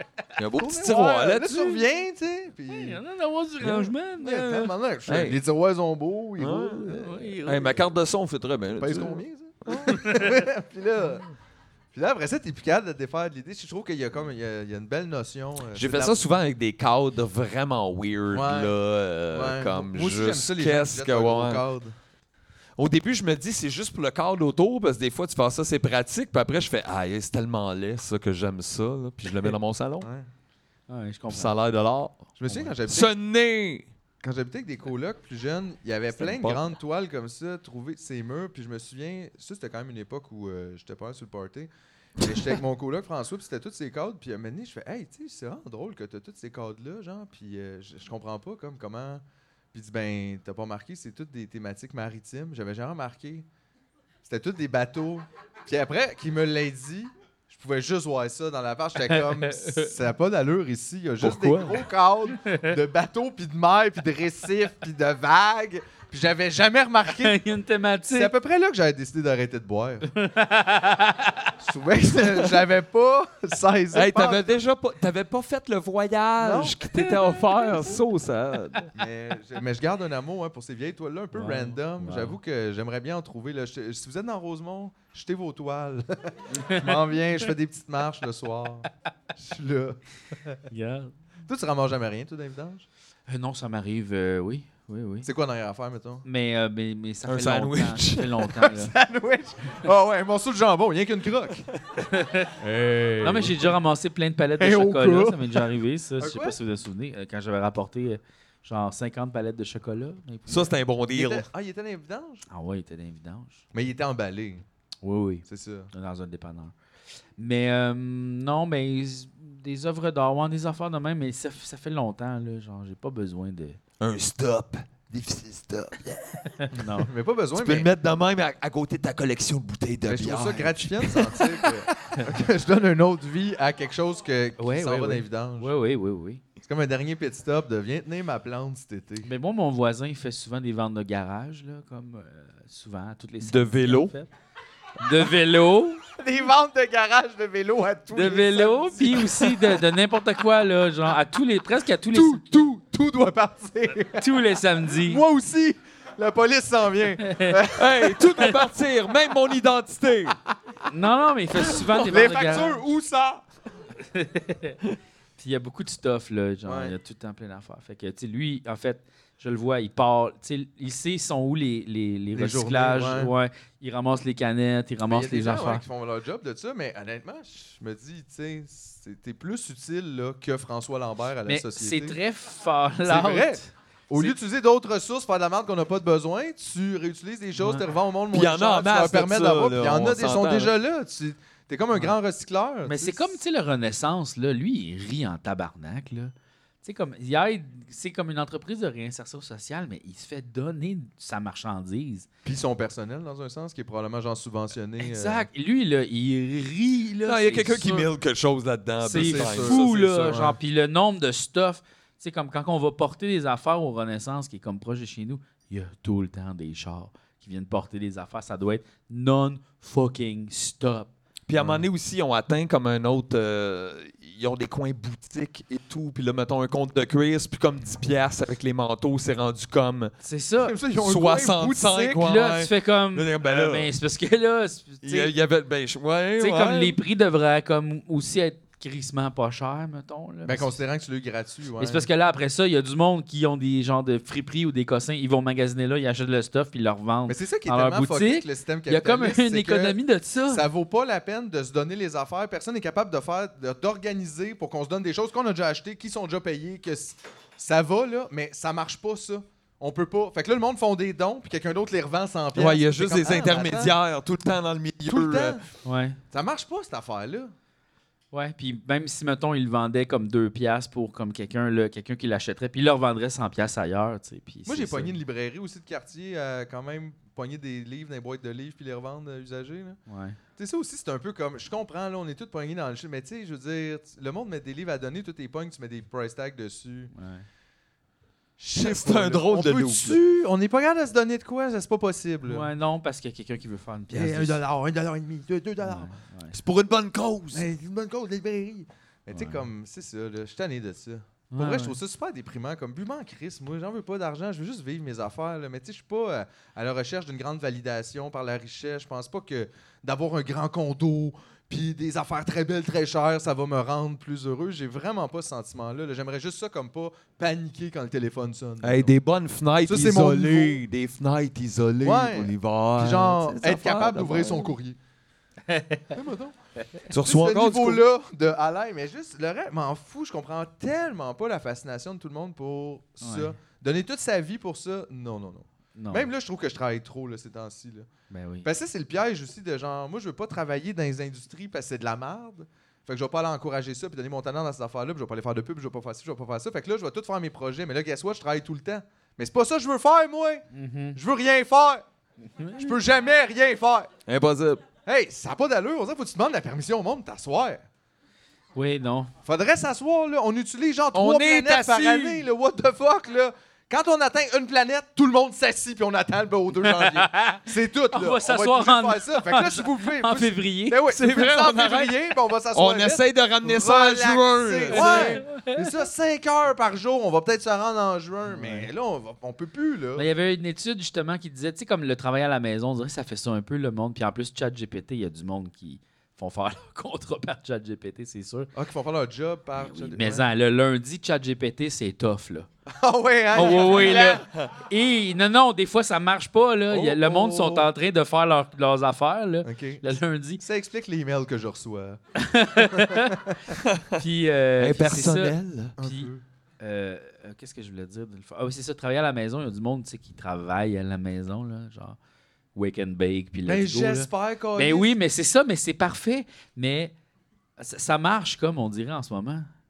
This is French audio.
Il y a un beau petit Ouais, tiroir là, là-dessus. tu reviens, tu sais. Puis. Il y en a d'avoir du rangement. Ouais, attends, là. maintenant, je suis- Hey. Les tiroirs sont beaux, ils Ouais. roulent. euh, Ouais, Hey, ma carte de son fait très bien. là, Pèse tu sais. combien, ça? puis là. Puis là, après ça, t'es plus capable de te défaire de l'idée. Je trouve qu'il y a comme il y a, il y a une belle notion. euh, c'est J'ai fait de la- ça souvent avec des cadres vraiment weird, Ouais. là, euh, Ouais. comme Moi aussi, j'aime juste ça, les gens qui qu'est-ce jettent que... leur gros ouais. cadre. Au début, je me dis, c'est juste pour le cadre autour, parce que des fois, tu penses ça, c'est pratique, puis après, je fais, ah, c'est tellement laid, ça, que j'aime ça, là. puis je le mets dans mon salon, Ouais. Ouais, je puis comprends. ça a l'air de l'art. Je me souviens quand j'habitais, Ce n'est... quand j'habitais avec des colocs plus jeunes, il y avait C'était plein de une porte. grandes toiles comme ça, trouvées de ces murs. Puis je me souviens, ça c'était quand même une époque où euh, j'étais pas mal sur le party. Mais j'étais avec mon coloc François, puis c'était toutes ces cadres. Puis à un moment donné, je fais, hey, tu sais, c'est vraiment drôle que t'as toutes ces cadres-là, genre. Puis euh, je je comprends pas comme comment. Puis il dit, ben, t'as pas marqué, c'est toutes des thématiques maritimes. J'avais jamais marqué. C'était toutes des bateaux. Puis après, qu'il me l'a dit, je pouvais juste voir ça dans la part. J'étais comme, ça n'a pas d'allure ici. Il y a juste Pourquoi? des gros cadres de bateaux, puis de mer, puis de récifs, puis de vagues. Puis j'avais jamais remarqué. Il y a une C'est à thématique. peu près là que j'avais décidé d'arrêter de boire. je trouvais que j'avais pas 16 ans. Hey, t'avais déjà pas... T'avais pas fait le voyage qui t'était offert, ça, ça... mais, je, mais je garde un amour hein, pour ces vieilles toiles-là, un peu Wow, random. wow. J'avoue que j'aimerais bien en trouver. là. Je- si vous êtes dans Rosemont, jetez vos toiles. je m'en viens, je fais des petites marches le soir. Je suis là. Regarde. Toi, tu ramasses jamais rien, toi, dans les vidanges? Euh, non, ça m'arrive, euh, oui. Oui, oui. C'est quoi dans à faire, mettons? Mais, euh, mais, mais ça Un fait longtemps. sandwich. Ça fait longtemps, là. Sandwich! Ah ouais, un morceau de jambon, rien qu'une croque. Non, mais j'ai déjà ramassé plein de palettes de Hey, au chocolat. cas. Ça m'est déjà arrivé, ça. Je sais quoi? pas si vous vous souvenez. euh, Quand j'avais rapporté euh, genre 50 palettes de chocolat. mais pour- Ça, c'est un bon Il deal. était- Ah, il était dans les vidanges? Ah ouais, il était dans les vidanges. Mais il était emballé, Oui, oui. c'est ça. dans un dépanneur. Mais euh, non, mais des œuvres d'art, ouais, des affaires de même, mais ça, ça fait longtemps, là. Genre, j'ai pas besoin de. Un stop. Difficile stop. Non. Mais pas besoin, tu peux mais... le mettre de même à, à côté de ta collection de bouteilles de mais je bière. trouve ça gratifiant de sentir que, que je donne une autre vie à quelque chose que, qui Ouais, s'en ouais, va dans ouais. les vidanges. Oui, oui, oui, oui. C'est comme un dernier pit stop de « Viens tenir ma plante cet été Mais moi, mon voisin, il fait souvent des ventes de garage, là, comme euh, souvent, toutes les De vélo. en fait. De vélo. ». Des ventes de garage de vélo à tout. de vélo, puis aussi de, de n'importe quoi, là. Genre, à tous les, presque à tous les, Tout, tout, tout doit partir. tous les samedis. Moi aussi, la police s'en vient. Hey, tout peut partir, même mon identité. Non, non, mais il fait souvent des ventes Les de garage. factures, où ça? Puis il y a beaucoup de stuff, là. Genre, Ouais. il y a tout le temps plein d'affaires. Fait que, tu sais, lui, en fait, je le vois, il part. Tu sais, il sait sont où les, les, les, Les recyclages. journées, ouais. ouais. Il ramasse les canettes, il Mais Il y a ramasse des les gens ouais, affaires. qui font leur job de ça, mais honnêtement, je me dis, tu sais, c'est- t'es plus utile là, que François Lambert à la mais c'est société. très fort, vrai. Au c'est- lieu d'utiliser d'autres ressources, faire de la merde qu'on n'a pas de besoin, tu réutilises des choses, Ouais. tu revends au monde Puis moins y en a cher, en tu masse leur de permets ça, d'avoir. là, Puis il y en on a des sont s'entend, déjà là. Tu es comme un grand recycleur. Mais tu c'est sais, comme, tu sais, le Renaissance, là, lui, il rit en tabarnak, là. Tu sais, comme, il aide- c'est comme une entreprise de réinsertion sociale, mais il se fait donner sa marchandise. Puis son personnel, dans un sens, qui est probablement genre subventionné. euh, Exact. Lui, là, il rit, là. Non, il y a c'est quelqu'un qui sûr. mille quelque chose là-dedans. C'est big time. sûr. fou, ça, Ah, ben, c'est là. sûr, ouais. Genre, puis le nombre de stuff, tu sais, comme quand on va porter des affaires au Renaissance, qui est comme proche de chez nous, il y a tout le temps des chars qui viennent porter des affaires. Ça doit être non-fucking stop. Puis à un moment donné aussi, ils ont atteint comme un autre. euh, ils ont des coins boutiques et tout. Puis là, mettons un compte de cuir, puis comme 10$ piastres avec les manteaux, c'est rendu comme. C'est ça. Comme ça, ils ont un coin 65 boutique. Puis là, tu fais Mm. comme. Là, ben là. euh, ben, c'est parce que là, c'est- tu Il y a- sais, il y avait. Ben, je- ouais, tu sais, ouais. comme les prix devraient comme aussi être crissement pas chers, mettons. Là, Ben, Parce- considérant que tu l'as eu gratuit. Ouais. Mais c'est parce que là, après ça, il y a du monde qui ont des genres de friperies ou des cossins. Ils vont magasiner là, ils achètent le stuff, puis ils le revendent. Mais c'est ça qui est dans leur tellement fucké boutique, avec le système Il y a comme capitaliste, une c'est que économie hein. de ça. Ça vaut pas la peine de se donner les affaires. Personne n'est capable de faire, de- d'organiser pour qu'on se donne des choses qu'on a déjà achetées, qui sont déjà payées, que s- ça va là, mais ça marche pas ça. On peut pas. Fait que là, le monde font des dons, puis quelqu'un d'autre les revend sans pièces. Ouais, il y a T'es juste comme, des Ah, mais intermédiaires tout le temps dans le milieu. attends, Tout le euh, temps. Ouais. Ça marche pas cette affaire là. Ouais, puis même si, mettons, il le vendait comme 2 piastres pour comme quelqu'un là, quelqu'un qui l'achèterait, puis il le revendrait 100 piastres ailleurs, tu sais. puis Moi, c'est j'ai ça. pogné une librairie aussi de quartier, euh, quand même, pogné des livres dans les boîtes de livres puis les revendre euh, usagés. Là. Ouais. Tu sais, ça aussi, c'est un peu comme. Je comprends, là, on est tous pognés dans le shit, mais tu sais, je veux dire, tu- le monde met des livres à donner, tout est pognes, tu mets des price tags dessus. ouais. Je sais C'est pas, un là. drôle on de peut loup, dessus, On n'est pas capable à se donner de quoi, ça, c'est pas possible. là. Ouais, non, parce qu'il y a quelqu'un qui veut faire une pièce. Eh, un dollar, un dollar et demi, deux, deux dollars. Ouais, C'est pour une bonne cause. Eh, une bonne cause, librairie. Mais tu sais, Ouais. comme, c'est ça, là, je suis tanné de ça. Pour Ouais, vrai, je ouais. trouve ça super déprimant. Comme, bu en crise, moi, j'en veux pas d'argent, je veux juste vivre mes affaires. là. Mais tu sais, je suis pas euh, à la recherche d'une grande validation par la richesse. Je pense pas que d'avoir un grand condo puis des affaires très belles, très chères, ça va me rendre plus heureux. J'ai vraiment pas ce sentiment-là. là. J'aimerais juste ça comme pas paniquer quand le téléphone sonne. Hey, des bonnes Ça, fenêtres c'est mon isolées. Des fenêtres isolées Ouais. pour l'hiver. Puis genre, Tu sais, être ça capable fait, d'ouvrir d'abord. son courrier. Fais-moi donc. Tu Tu sais, reçois ce encore du courrier. niveau-là de Alain, mais juste le reste, m'en fous, je comprends tellement pas la fascination de tout le monde pour ça. Ouais. Donner toute sa vie pour ça, non, non, non. Non. Même là, je trouve que je travaille trop là, ces temps-ci. Là. Ben oui. Parce que ça, c'est le piège aussi de genre, moi, je veux pas travailler dans les industries parce que c'est de la merde. Fait que je vais pas aller encourager ça, puis donner mon talent dans cette affaire-là, puis je vais pas aller faire de pub, puis je vais pas faire ci, je vais pas faire ça. Fait que là, je vais tout faire mes projets, mais là, guess what, je travaille tout le temps. Mais c'est pas ça que je veux faire, moi! Mhm. Je veux rien faire! Je peux jamais rien faire! Impossible. Hey, ça n'a pas d'allure, on dirait faut que tu demandes la permission au monde de t'asseoir. Oui, non. Faudrait s'asseoir, là. On utilise genre On trois est planètes par assis. année, là. What the fuck, là. Quand on atteint une planète, tout le monde s'assit puis on attend le beau 2 janvier. C'est tout, là. va être s'asseoir obligé de en- faire ça. Fait que là, si vous pouvez... En vous- février. Ben oui, C'est si vous vrai, faites ça on en février, ben on va s'asseoir On vite. essaye de ramener ça en Relaxer. juin. Ouais. C'est ça, 5 heures par jour. On va peut-être se rendre en juin, mais là, on, va- on peut plus, là. Ben, Il y avait une étude justement qui disait, tu sais, comme le travail à la maison, on dirait que ça fait ça un peu le monde. Puis en plus, ChatGPT, il y a du monde qui font faire leur contrat par ChatGPT, c'est sûr. Ah, qu'ils font faire leur job par... Mais, oui, mais en, le lundi, ChatGPT, c'est tough, là. Ah ouais, hein? Oh, oui, oui, là. Et non, non, des fois, ça marche pas, là. Il y a- le Oh, monde oh, sont oh. en train de faire leur- leurs affaires, là, OK. le lundi. Ça explique les emails que je reçois. Puis, euh, puis c'est ça. Impersonnel. Un Puis, peu. euh, euh, qu'est-ce que je voulais dire? de le faire? Ah oui, c'est ça, travailler à la maison. Il y a du monde tu sais, qui travaille à la maison, là, genre wake and bake, puis Ben, let's go. là. j'espère qu'on. Ben oui, mais c'est ça, mais c'est parfait. Mais ça, ça marche comme on dirait en ce moment.